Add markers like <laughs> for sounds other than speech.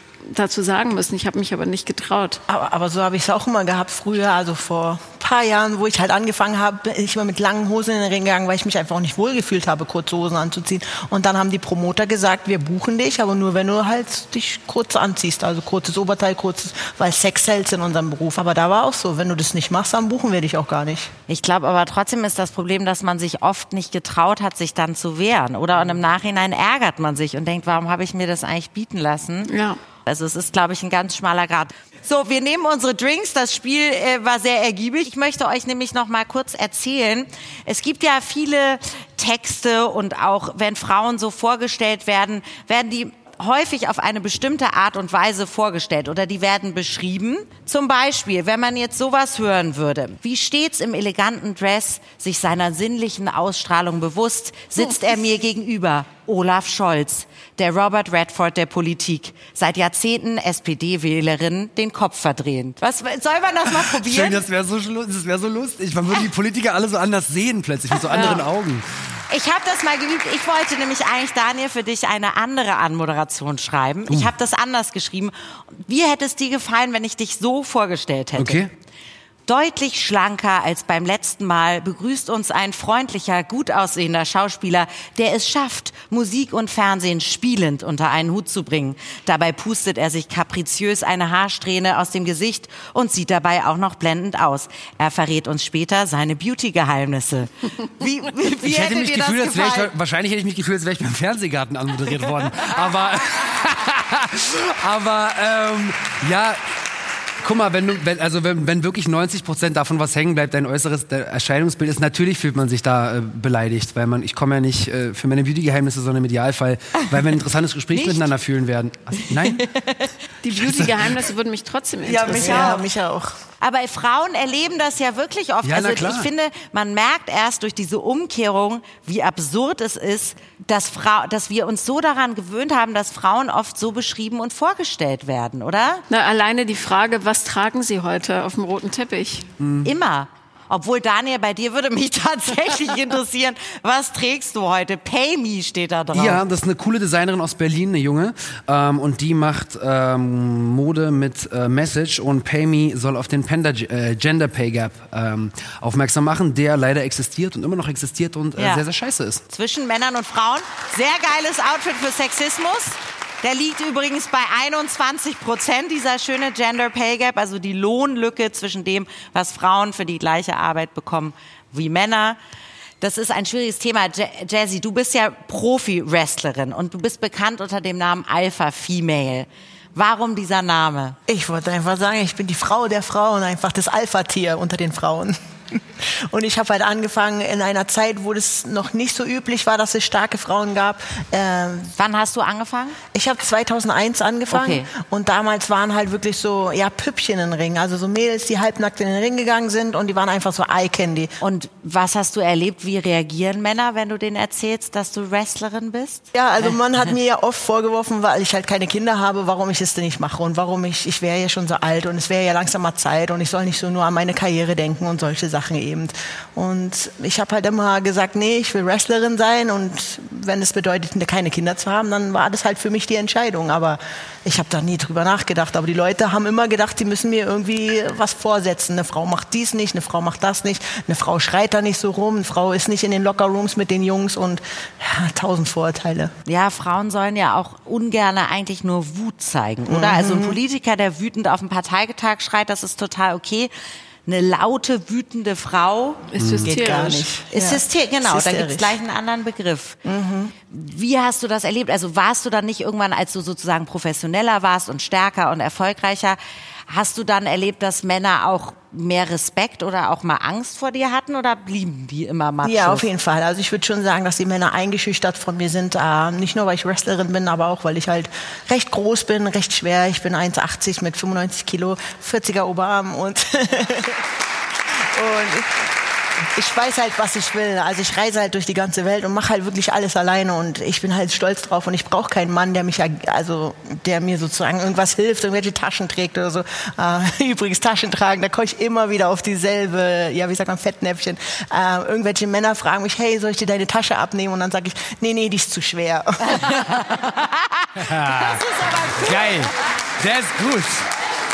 dazu sagen müssen. Ich habe mich aber nicht getraut. Aber, aber so habe ich es auch immer gehabt früher, also vor ein paar Jahren, wo ich halt angefangen habe, bin ich immer mit langen Hosen in den Ring gegangen, weil ich mich einfach auch nicht wohlgefühlt habe, kurze Hosen anzuziehen. Und dann haben die Promoter gesagt, wir buchen dich, aber nur wenn du halt dich kurz anziehst, also kurzes Oberteil, kurzes, weil Sex sells in unserem Beruf. Aber da war auch so, wenn du das nicht machst, dann buchen wir dich auch gar nicht. Ich glaube aber trotzdem ist das Problem, dass man sich oft nicht getraut hat, sich dann zu wehren. Oder und im Nachhinein ärgert man sich und denkt, warum habe ich mir das eigentlich bieten lassen? Ja. Also es ist, glaube ich, ein ganz schmaler Grad. So, wir nehmen unsere Drinks. Das Spiel äh, war sehr ergiebig. Ich möchte euch nämlich noch mal kurz erzählen. Es gibt ja viele Texte und auch wenn Frauen so vorgestellt werden, werden die häufig auf eine bestimmte Art und Weise vorgestellt oder die werden beschrieben. Zum Beispiel, wenn man jetzt sowas hören würde, wie stets im eleganten Dress, sich seiner sinnlichen Ausstrahlung bewusst, sitzt er mir gegenüber. Olaf Scholz, der Robert Redford der Politik, seit Jahrzehnten SPD-Wählerin, den Kopf verdrehend. Was soll man das mal Schön, probieren? das wäre so, das wär so lustig. Man würde die Politiker alle so anders sehen plötzlich, mit so anderen Augen. Ich habe das mal geübt. Ich wollte nämlich eigentlich, Daniel, für dich eine andere Anmoderation schreiben. Ich habe das anders geschrieben. Wie hätte es dir gefallen, wenn ich dich so vorgestellt hätte? Okay. Deutlich schlanker als beim letzten Mal begrüßt uns ein freundlicher, gut aussehender Schauspieler, der es schafft, Musik und Fernsehen spielend unter einen Hut zu bringen. Dabei pustet er sich kapriziös eine Haarsträhne aus dem Gesicht und sieht dabei auch noch blendend aus. Er verrät uns später seine Beauty-Geheimnisse. <laughs> Wie, wie, wie Ich hätte mich gefühlt, als wäre ich, wahrscheinlich hätte ich mich gefühlt, als wäre ich beim Fernsehgarten anmoderiert worden. Aber, <laughs> aber ähm, ja, guck mal, wenn du, wenn, also wenn, wenn wirklich 90 Prozent davon was hängen bleibt, dein äußeres dein Erscheinungsbild ist, natürlich fühlt man sich da äh, beleidigt, weil man, ich komme ja nicht äh, für meine Beauty-Geheimnisse, sondern im Idealfall, weil wir ein interessantes Gespräch <laughs> Nicht? miteinander fühlen werden. Was? Nein? <laughs> Die Beauty-Geheimnisse würden mich trotzdem Ja, mich interessieren. Ja, mich auch. Aber Frauen erleben das ja wirklich oft. Ja, na also klar. ich finde, man merkt erst durch diese Umkehrung, wie absurd es ist, dass, Frau, dass wir uns so daran gewöhnt haben, dass Frauen oft so beschrieben und vorgestellt werden, oder? Na, alleine die Frage, was tragen Sie heute auf dem roten Teppich? Immer. Obwohl, Daniel, bei dir würde mich <laughs> tatsächlich interessieren, was trägst du heute? Pay me steht da drauf. Ja, das ist eine coole Designerin aus Berlin, eine Junge. Ähm, und die macht ähm, Mode mit äh, Message und Pay Me soll auf den Panda, äh, Gender Pay Gap ähm, aufmerksam machen, der leider existiert und immer noch existiert und äh, Ja. sehr, sehr scheiße ist. Zwischen Männern und Frauen. Sehr geiles Outfit für Sexismus. Der liegt übrigens bei 21 Prozent, dieser schöne Gender Pay Gap, also die Lohnlücke zwischen dem, was Frauen für die gleiche Arbeit bekommen wie Männer. Das ist ein schwieriges Thema. Jazzy, du bist ja Profi-Wrestlerin und du bist bekannt unter dem Namen Alpha Female. Warum dieser Name? Ich wollte einfach sagen, ich bin die Frau der Frauen, einfach das Alpha-Tier unter den Frauen. Und ich habe halt angefangen in einer Zeit, wo das noch nicht so üblich war, dass es starke Frauen gab. Ähm, Wann hast du angefangen? Ich habe 2001 angefangen okay. und damals waren halt wirklich so ja Püppchen in den Ring, also so Mädels, die halbnackt in den Ring gegangen sind und die waren einfach so Eye Candy. Und was hast du erlebt? Wie reagieren Männer, wenn du denen erzählst, dass du Wrestlerin bist? Ja, also <laughs> man hat mir ja oft vorgeworfen, weil ich halt keine Kinder habe, warum ich es denn nicht mache und warum ich ich wäre ja schon so alt und es wäre ja langsam mal Zeit und ich soll nicht so nur an meine Karriere denken und solche Sachen eben. Und ich habe halt immer gesagt, nee, ich will Wrestlerin sein und wenn es bedeutet, keine Kinder zu haben, dann war das halt für mich die Entscheidung. Aber ich habe da nie drüber nachgedacht. Aber die Leute haben immer gedacht, sie müssen mir irgendwie was vorsetzen. Eine Frau macht dies nicht, eine Frau macht das nicht, eine Frau schreit da nicht so rum, eine Frau ist nicht in den Lockerrooms mit den Jungs und ja, tausend Vorurteile. Ja, Frauen sollen ja auch ungern eigentlich nur Wut zeigen, oder? Mhm. Also ein Politiker, der wütend auf dem Parteitag schreit, das ist total okay eine laute, wütende Frau ist hysterisch. Gar nicht. Ist ja. hysterisch, genau. Ist da gibt es gleich einen anderen Begriff. Mhm. Wie hast du das erlebt? Also warst du dann nicht irgendwann, als du sozusagen professioneller warst und stärker und erfolgreicher, Hast du dann erlebt, dass Männer auch mehr Respekt oder auch mal Angst vor dir hatten oder blieben die immer Machos? Ja, auf jeden Fall. Also ich würde schon sagen, dass die Männer eingeschüchtert von mir sind. Äh, nicht nur, weil ich Wrestlerin bin, aber auch, weil ich halt recht groß bin, recht schwer. Ich bin 1,80 mit 95 Kilo, 40er Oberarm und, <laughs> und ich weiß halt, was ich will. Also ich reise halt durch die ganze Welt und mache halt wirklich alles alleine und ich bin halt stolz drauf und ich brauche keinen Mann, der mich also der mir sozusagen irgendwas hilft, irgendwelche Taschen trägt oder so. Äh, <laughs> übrigens Taschen tragen, da komme ich immer wieder auf dieselbe, ja wie sagt man, Fettnäpfchen. Äh, irgendwelche Männer fragen mich, hey, soll ich dir deine Tasche abnehmen? Und dann sage ich, nee, nee, die ist zu schwer. <laughs> <laughs> das ist aber cool. Geil, der ist gut.